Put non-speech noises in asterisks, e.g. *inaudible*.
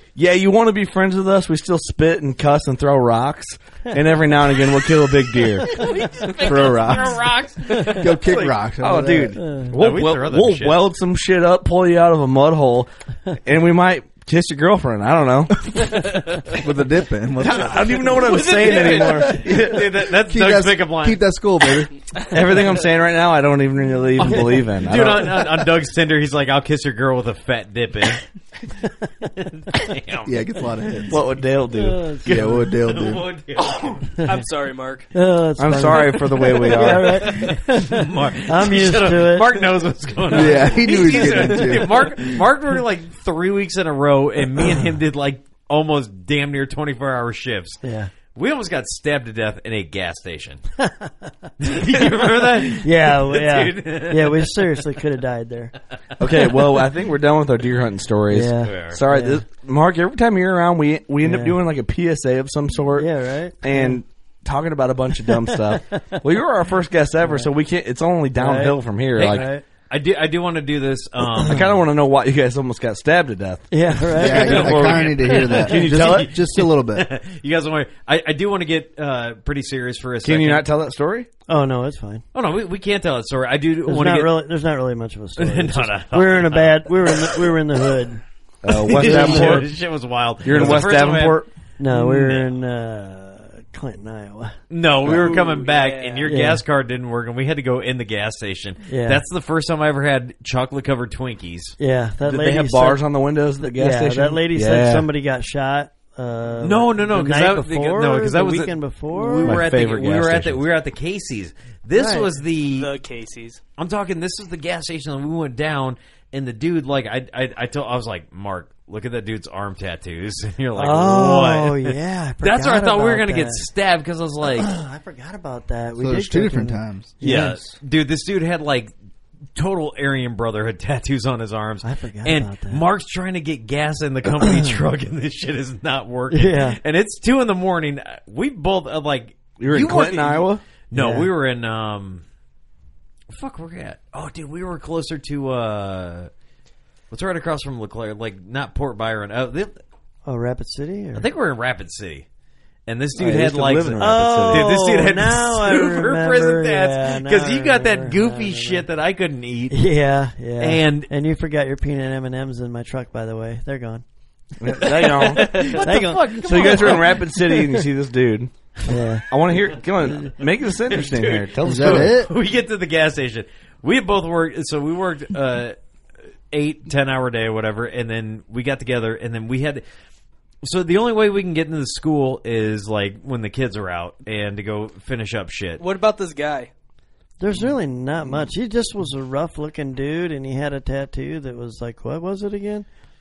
yeah, you want to be friends with us? We still spit and cuss and throw rocks, and every now and again we'll kill a big deer. throw rocks. *laughs* Go kick rocks. I Oh, love dude, that. we'll, No, we wel- throw them we'll shit. *laughs* weld some shit up, pull you out of a mud *laughs* hole, and we might kiss your girlfriend. I don't know. with a dip in. *laughs* Let's I don't even know what I'm With a saying dip in. anymore. Keep that- Keep that school, baby. Everything I'm saying right now, I don't even really *laughs* even believe in. I Dude, don't- on, on, on Doug's Tinder, he's like, "I'll kiss your girl with a fat *laughs* dip *laughs* in." Damn. Yeah, it gets a lot of hits. What would Dale do? Uh, yeah, what would Dale do? *laughs* What would Dale do? I'm sorry, Mark. Oh, that's I'm funny. sorry for the way *laughs* we are. *laughs* Mark, *laughs* I'm you used should've- to it. Mark knows what's going on. Yeah, he knew he was He's- getting into it. Mark, Mark worked like three weeks in a row, and me and him did like almost damn near 24 hour shifts. *laughs* Yeah. We almost got stabbed to death in a gas station. *laughs* you remember that? Yeah, yeah, Dude. yeah. We seriously could have *laughs* died there. Okay, well, I think we're done with our deer hunting stories. Yeah. We are. Sorry, Yeah. This, Mark. Every time you're around, we we end up Yeah. doing like a PSA of some sort. Yeah, right. And talking about a bunch of dumb *laughs* stuff. Well, you were our first guest ever, so we can't. It's only downhill Right. from here. Hey, like, I do, I do want to do this. Um, I *laughs* kind of want to know why you guys almost got stabbed to death. Yeah, right. Yeah, I- I kinda need to hear that. Can you Just- tell it? just a little bit. you guys want? I, I do want to get uh, pretty serious for a Can second. you not tell that story? Oh no, it's fine. Oh no, we, we can't tell that story. I do There's want to not get. really. There's not really much of a story. *laughs* No, It's just- no, no, we were in a no. bad. We were in the, we were in the hood. Uh, *laughs* *laughs* West Davenport? Shit was wild. You're in It was the West first time I had- Davenport? No, we were in uh, Clinton, Iowa. No, we were coming Ooh, back, yeah. and your Yeah. gas card didn't work, and we had to go in the gas station. Yeah. That's the first time I ever had chocolate covered Twinkies. Yeah, that Did lady they have said- bars on the windows at the gas yeah, station? That lady Yeah. said somebody got shot. Uh, No, no, no. The 'cause night that, before, no, because that the was weekend before. We were My at the, favorite we gas were at the stations. we were at the Casey's. This Right. was the The Casey's. I'm talking. This is the gas station that we went down, and the dude like I I I, told, I was like Mark. Look at that dude's arm tattoos, *laughs* and you're like, Oh, what? *laughs* yeah, I that's where I forgot thought we were about gonna get that. stabbed because I was like, *clears throat* I forgot about that. We So did there's two go different through- times. yeah, dude, this dude had like total Aryan Brotherhood *laughs* tattoos on his arms. I forgot and about Mark's trying to get gas in the company truck, and this shit is not working. Yeah. and it's two in the morning. We both uh, like You were in Clinton, Iowa? No, Yeah. we were in um, fuck, we're at. Oh, dude, we were closer to uh, what's right across from Leclerc, like not Port Byron. Uh, they, Oh, Rapid City. Or? I think we we're in Rapid City. And this I dude used had to like, live in Rapid City. dude, this dude had Oh, now I super remember. prison Yeah, tats now because I you got that remember. goofy shit that I couldn't eat. *laughs* *laughs* Yeah, yeah. And- and you forgot your peanut M and M's in my truck. By the way, they're gone. They don't. *laughs* They gone. So you guys are in Rapid City and you see this dude. Yeah. I want to hear. Come on, make this interesting here. Tell us Is that it? We get to the gas station. We had both worked, so we worked uh, eight, ten hour day, whatever, and then we got together, and then we had. So the only way we can get into the school is like when the kids are out and to go finish up shit. What about this guy? There's really not much. He just was a rough looking dude, and he had a tattoo that was like, what was it again?